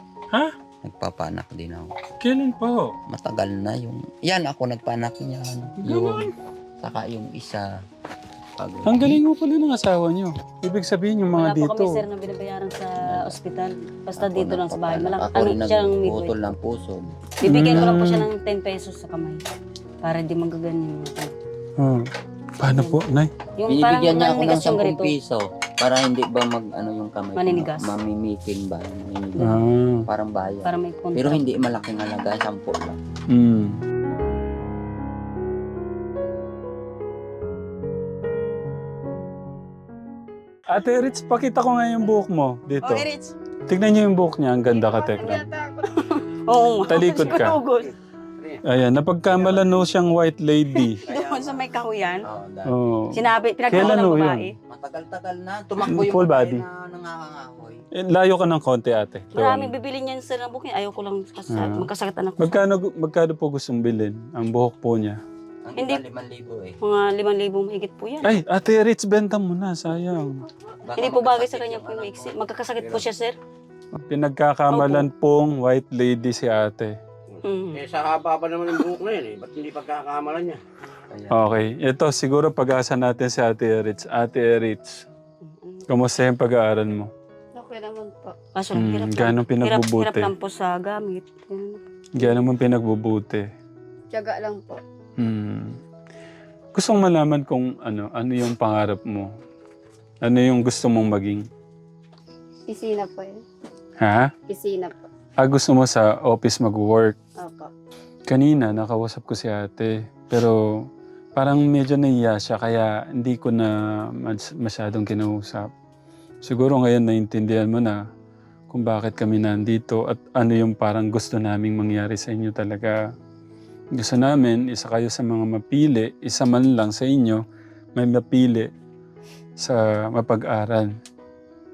Ha? Nagpapanak din ako. Kailan po? Matagal na yung... Yan ako nagpanak niya. Ganon. Yung, saka yung isa. Pag, Ang galing mo pala ng asawa niyo. Ibig sabihin yung mga Wala po dito. kami sir na binabayaran sa ospital. Basta Ako dito lang sa bahay. Malaki, Ako ano rin siya ng nagputol midway. ng puso. Bibigyan ko lang po Mm. siya ng 10 pesos sa kamay. Para di magaganyan yung mata. Hmm. Paano po, Nay? Yung Binibigyan niya ako ng maninigas yung 10 ganito. piso. Para hindi ba mag ano yung kamay ko, Maninigas. Mamimitin ba? Maninigas. Ah. Parang bayan. Para may kontra. Pero hindi malaking halaga. 10 lang. Hmm. Ate Ritz, pakita ko nga yung buhok mo dito. Oh, Eritz. Tignan niyo yung buhok niya. Ang ganda ka, Tekra. Oo. Talikod ka. Ayan, napagkamalan no siyang white lady. Doon sa may kahuyan. Oh, Oh. Sinabi, pinagkakaroon ng ho yun? Babae. Matagal-tagal na. Tumakbo yung Full body. na nangangahoy. Eh, layo ka ng konti, ate. Maraming bibili niyan sir ng booking. Ayaw ko lang kasi Ah. magkasakitan ako. Magkano, magkano po gustong bilhin ang buhok po niya? Ang Hindi. iba 5,000 eh. Mga 5,000 mahigit po yan. Ay, ate Ritz, benta mo na. Sayang. Baka Hindi po bagay sa magkasakit kanya yung po yung anak maiksi. ko. Magkakasakit po siya sir. Pinagkakamalan pong white lady si ate. Mm. Eh, sa haba pa naman yung buhok na yun eh. Ba't hindi pagkakamalan niya? Okay, ito siguro pag-asa natin si Ate Ritz. Ate Ritz, kumusta yung pag-aaral mo? Okay naman po. Kaso lang, hirap Hmm, lang. Hirap, hirap pinagbubuti? lang po sa gamit. Ganun. Gano'ng mo pinagbubuti? Tiyaga lang po. Hmm. Gusto kong malaman kung ano, ano yung pangarap mo. Ano yung gusto mong maging? Pisina po yun. Ha? Pisina po. Ah, gusto mo sa office mag-work. Opo. Kanina, nakausap ko si ate. Pero parang medyo nahiya siya kaya hindi ko na mas- masyadong kinausap. Siguro ngayon naintindihan mo na kung bakit kami nandito at ano yung parang gusto naming mangyari sa inyo talaga. Gusto namin, isa kayo sa mga mapili, isa man lang sa inyo, may mapili sa mapag-aral.